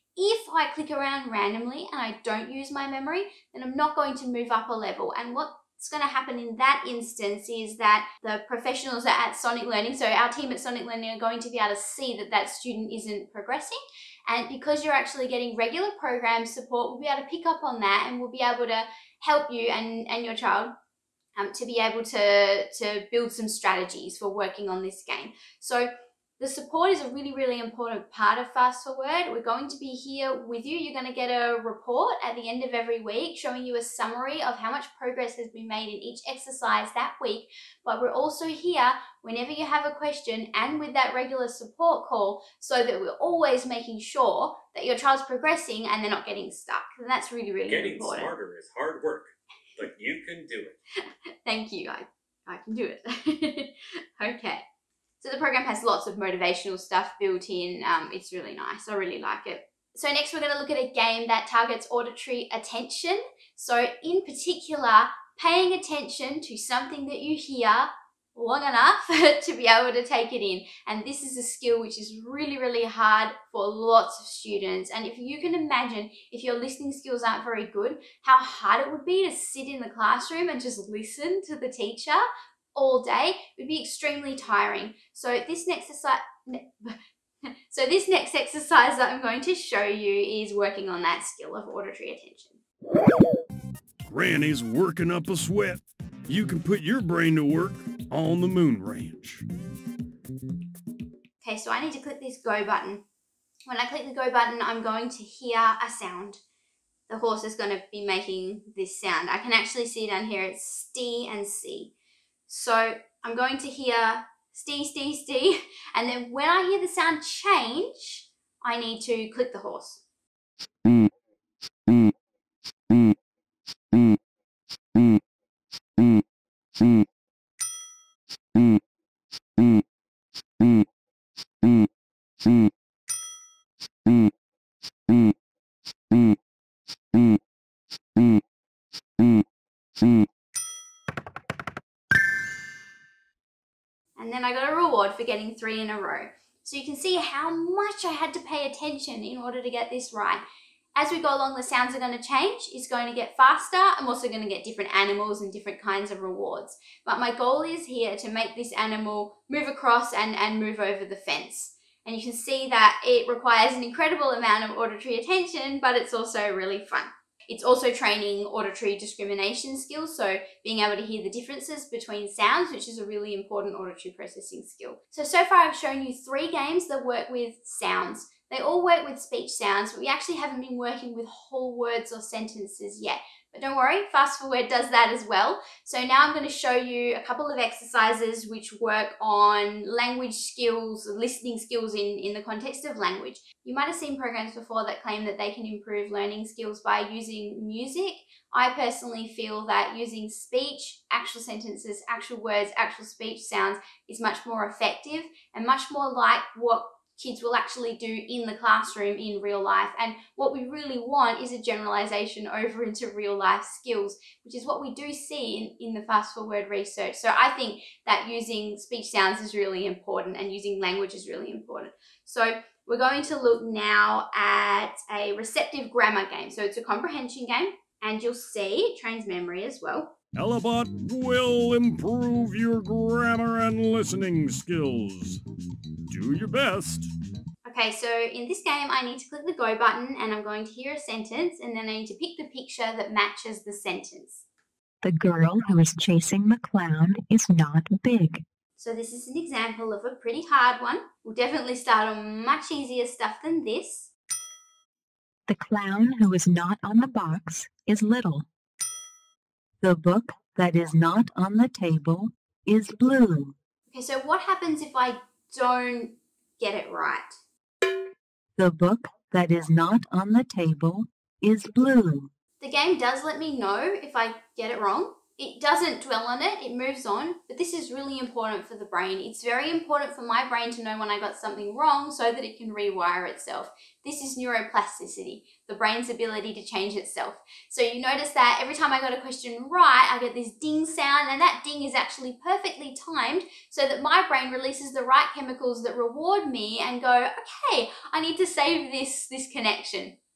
If I click around randomly and I don't use my memory, then I'm not going to move up a level. And what's going to happen in that instance is that the professionals at Sonic Learning, so our team at Sonic Learning are going to be able to see that that student isn't progressing. And because you're actually getting regular program support, we'll be able to pick up on that and we'll be able to help you and, and your child um, to be able to, to build some strategies for working on this game. So the support is a really, really important part of Fast ForWord. We're going to be here with you. You're going to get a report at the end of every week showing you a summary of how much progress has been made in each exercise that week. But we're also here whenever you have a question and with that regular support call so that we're always making sure that your child's progressing and they're not getting stuck. And that's really, really Getting important. smarter is hard work, but you can do it. Thank you. I, I can do it. okay. The program has lots of motivational stuff built in. Um, it's really nice. I really like it. So next we're going to look at a game that targets auditory attention. So in particular, paying attention to something that you hear long enough to be able to take it in. And this is a skill which is really, really hard for lots of students. And if you can imagine, if your listening skills aren't very good, how hard it would be to sit in the classroom and just listen to the teacher all day would be extremely tiring. So this next exercise, so this next exercise that I'm going to show you is working on that skill of auditory attention. Granny's working up a sweat. You can put your brain to work on the moon ranch. Okay, so I need to click this go button. When I click the go button, I'm going to hear a sound. The horse is going to be making this sound. I can actually see down here it's st and c. So I'm going to hear st, st, st, and then when I hear the sound change, I need to click the horse. Hmm. And then I got a reward for getting three in a row. So you can see how much I had to pay attention in order to get this right. As we go along, the sounds are going to change. It's going to get faster. I'm also going to get different animals and different kinds of rewards. But my goal is here to make this animal move across and, and move over the fence. And you can see that it requires an incredible amount of auditory attention, but it's also really fun. It's also training auditory discrimination skills, so being able to hear the differences between sounds, which is a really important auditory processing skill. So, so far I've shown you three games that work with sounds. They all work with speech sounds, but we actually haven't been working with whole words or sentences yet. But don't worry, Fast ForWord does that as well. So now I'm going to show you a couple of exercises which work on language skills, listening skills in, in the context of language. You might have seen programs before that claim that they can improve learning skills by using music. I personally feel that using speech, actual sentences, actual words, actual speech sounds is much more effective and much more like what kids will actually do in the classroom in real life. And what we really want is a generalization over into real life skills, which is what we do see in, in the Fast ForWord research. So I think that using speech sounds is really important and using language is really important. So we're going to look now at a receptive grammar game. So it's a comprehension game and you'll see it trains memory as well. Elabot will improve your grammar and listening skills. Do your best. Okay, so in this game, I need to click the go button and I'm going to hear a sentence and then I need to pick the picture that matches the sentence. The girl who is chasing the clown is not big. So this is an example of a pretty hard one. We'll definitely start on much easier stuff than this. The clown who is not on the box is little. The book that is not on the table is blue. Okay, so what happens if I don't get it right? The book that is not on the table is blue. The game does let me know if I get it wrong. It doesn't dwell on it, it moves on. But this is really important for the brain. It's very important for my brain to know when I got something wrong so that it can rewire itself. This is neuroplasticity, the brain's ability to change itself. So you notice that every time I got a question right, I get this ding sound, and that ding is actually perfectly timed so that my brain releases the right chemicals that reward me and go, okay, I need to save this, this connection.